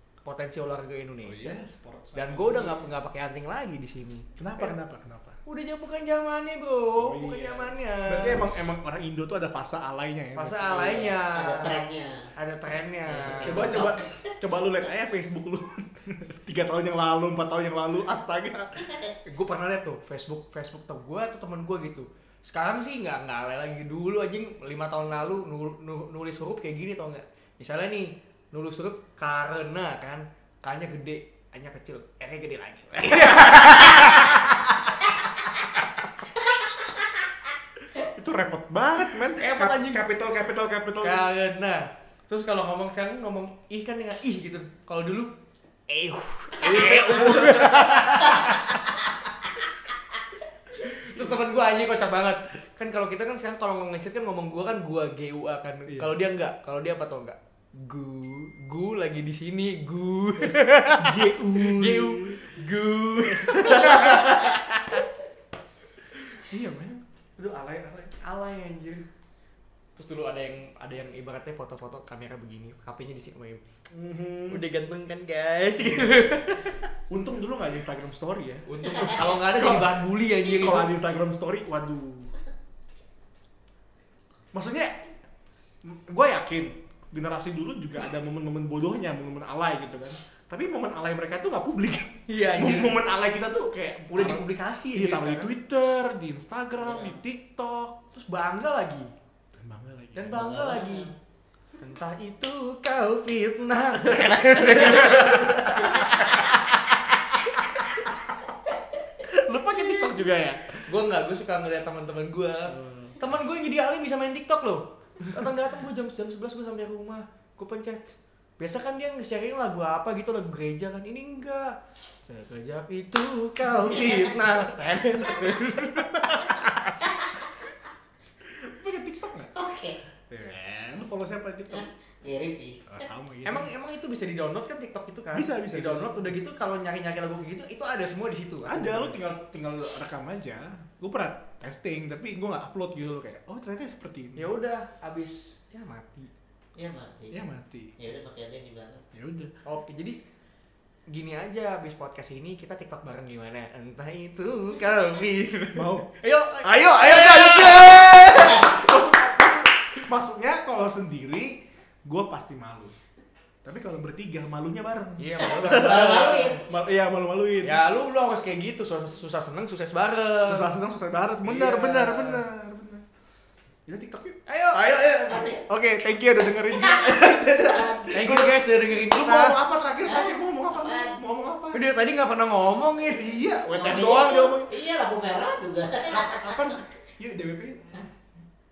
potensi olahraga Indonesia. Iya, sport Dan gue udah nggak nggak pakai anting lagi di sini. Eh, kenapa kenapa kenapa Udah jam bukan zamannya bro, Oh, bukan iya. zamannya. berarti emang emang orang Indo tuh ada fase alainya ya Eh. Fase alainya. Ada trennya. Ada trennya. coba coba coba lu lihat aja Facebook lu tiga tahun yang lalu empat tahun yang lalu astaga gue pernah liat tuh Facebook Facebook temen gue atau temen gue gitu sekarang sih nggak nggak alay lagi dulu aja lima tahun lalu nul- nul- nulis huruf kayak gini tau nggak misalnya nih nulis huruf karena kan kanya gede hanya kecil r gede lagi itu repot banget men Repot, Kap- Eh, anjing. capital capital capital karena terus kalau ngomong sekarang ngomong ih kan dengan ih gitu kalau dulu eh terus temen gue aja kocak banget kan kalau kita kan sekarang kalau ngomong ngechat kan ngomong gue kan gue gua kan Iya. kalau dia enggak kalau dia apa tau enggak gu gu lagi di sini gu GU gu gu iya men itu alay alay alay anjir terus dulu ada yang ada yang ibaratnya foto-foto kamera begini HP-nya di sini udah ganteng kan guys Mhm. untung dulu nggak ada Instagram Story ya Untung kalau Iya, nggak ada jadi bahan bully anjir. kalau ada Instagram Story waduh maksudnya gue yakin generasi dulu juga ada momen-momen bodohnya momen-momen alay gitu kan tapi momen alay mereka tuh nggak publik Iya anjir. momen alay kita tuh kayak Udah taruh- dipublikasi Iya, anjir taruh di sekarang. Twitter, di Instagram, Iya. di TikTok, Terus bangga lagi. dan bangga lagi. Dan bang- bangga lagi. Entah itu kau fitnah. lu pakai TikTok juga ya? gue nggak, gue suka ngeliat teman-teman gue. Hmm. Teman gue yang jadi ahli bisa main TikTok loh. Datang datang gue jam jam 11 gue sampai rumah. Gue pencet. Biasa kan dia nge-sharing lagu apa gitu lagu gereja kan. Ini enggak. Sekejap itu kau fitnah. Lu pakai TikTok nggak? Oke. Ya, lu follow siapa di TikTok? Ya review. Ah, sama gitu. Emang emang itu bisa di-download kan TikTok itu kan? Bisa, bisa. Di-download udah gitu kalau nyari-nyari lagu kayak gitu itu ada semua di situ. kan? ada lu tinggal tinggal rekam aja. Gue pernah testing tapi gue nggak upload gitu loh kayak oh ternyata seperti ini. Ya udah habis ya mati. Ya mati. Iya, Ya mati. Ya udah masih ada yang di belakang. Ya udah. Oke, jadi gini aja habis podcast ini kita TikTok bareng gimana? Entah itu kami. Mau? Ayo. Ayo, ayo lanjut. Maksudnya kalau sendiri gue pasti malu. Tapi kalau bertiga malunya bareng. Iya, malu-maluin. Mal iya malu-maluin. Ya lu lu harus kayak gitu, susah, susah seneng, sukses bareng. susah senang susah bareng benar Iya. benar benar benar itu TikTok yuk Ayo. ayo ayo Oke. oke thank you udah dengerin Thank you guys udah dengerin lu mau kita. ngomong apa terakhir terakhir mau ngomong apa Apaan? mau ngomong apa Udah tadi nggak pernah ngomongin. iya wetan Ngomongin doang dia itu. ngomong Iya, Iya, lampu merah juga. kapan yuk DWP yuk.